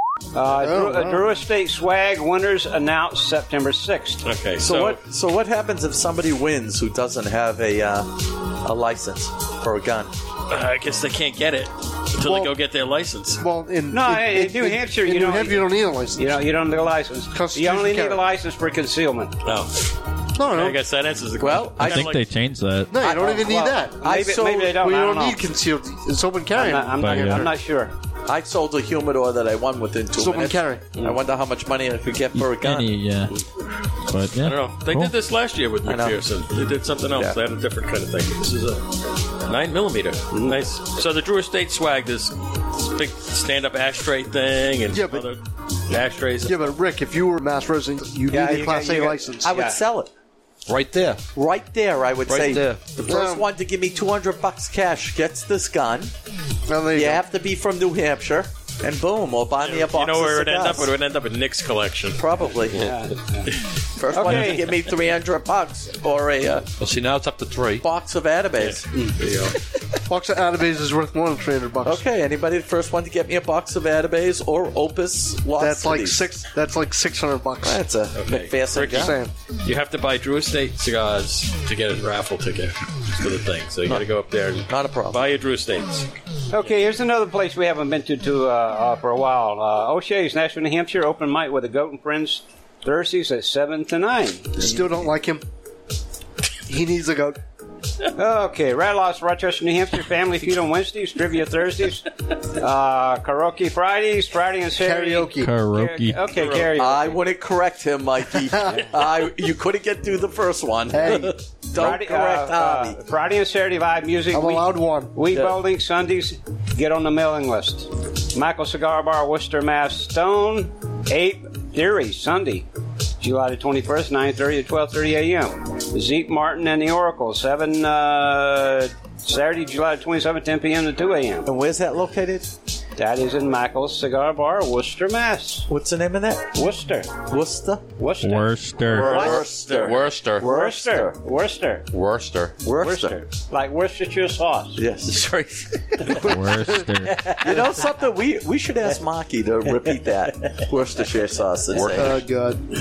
Uh, Drew, Oh, uh, wow. Drew Estate swag winners announced September 6th. Okay, So, what? So what happens if somebody wins who doesn't have a uh, a license for a gun? Uh, I guess they can't get it until they go get their license. Well, in No, in, New Hampshire, you don't. you don't need a license. You don't, you don't need a license. You only need a carry. license for concealment. Oh. No, I guess that answers the question. Well, I think they changed that. No, you don't I- even need well, that. maybe- I sold- maybe they don't, We I don't, don't know. need concealed. It's open carry. I'm not- I'm not sure. I sold a humidor that I won within two Someone minutes. carry. I wonder how much money I could get for a gun. Any, yeah. But yeah. I don't know. They Cool. did this last year with I know. McPherson. They did something else. Yeah. They had a different kind of thing. This is a nine millimeter. Nice. So the Drew Estate swag, this big stand-up ashtray thing, and Yeah, but- other ashtrays. Yeah, but Rick, if you were a mass resident, you Yeah, need you a Class got- you A got- license. I would sell it. Right there. Right there, I would Right say. there. The first Yeah. one to give me 200 bucks cash gets this gun. Well, there you you go. have to be from New Hampshire, and boom, or buy me a box you know where it of would end up? It cigars. would end up in Nick's collection. Probably. First one Okay. to give me 300 bucks or a uh, Well, see, now it's up to three. box of Adabase. Box of Adabase is worth more than 300 bucks. Okay, anybody the first one to get me a box of Adabase or Opus Lost That's like Cities. six. That's like 600 bucks. That's a Okay. McPherson Ricky. gun. Same. You have to buy Drew Estate cigars to get a raffle ticket to the thing. So you got to go up there and Not a problem. buy your Drew Estates. Okay, here's another place we haven't been to, to uh, uh, for a while. Uh, O'Shea's, Nashville, New Hampshire, open mic with the Goat and Friends Thursdays at 7 to 9. Still don't like him. He needs a goat. Okay, Ratlos, Rochester, New Hampshire, Family Feud on Wednesdays, Trivia Thursdays, uh, Karaoke Fridays, Friday and Saturday. Karaoke. Karaoke. Okay, Gary. I wouldn't correct him, Mikey. I, you couldn't get through the first one. Hey. Don't Friday, uh, correct uh, Hobby. Friday and Saturday live music. I'm We- allowed one. We Bowling Sundays, get on the mailing list. Michael Cigar Bar, Worcester, Mass. Stone Ape Theory, Sunday, July the 21st, 9.30 to 12.30 a.m. Zeke Martin and the Oracle, 7, uh, Saturday, July the 27th, 10 p.m. to 2 a.m. And where's that located? That is in Michael's Cigar Bar, Worcester, Mass. What's the name of that? Worcester, Worcester? Worcester. Worcester. Worcester. Worcester. Worcester, Worcester, Worcester. Worcester. like Worcestershire sauce. Yes. Sorry. Worcester. You know something? We we should ask Maki to repeat that. Worcestershire sauce. and say- Oh god.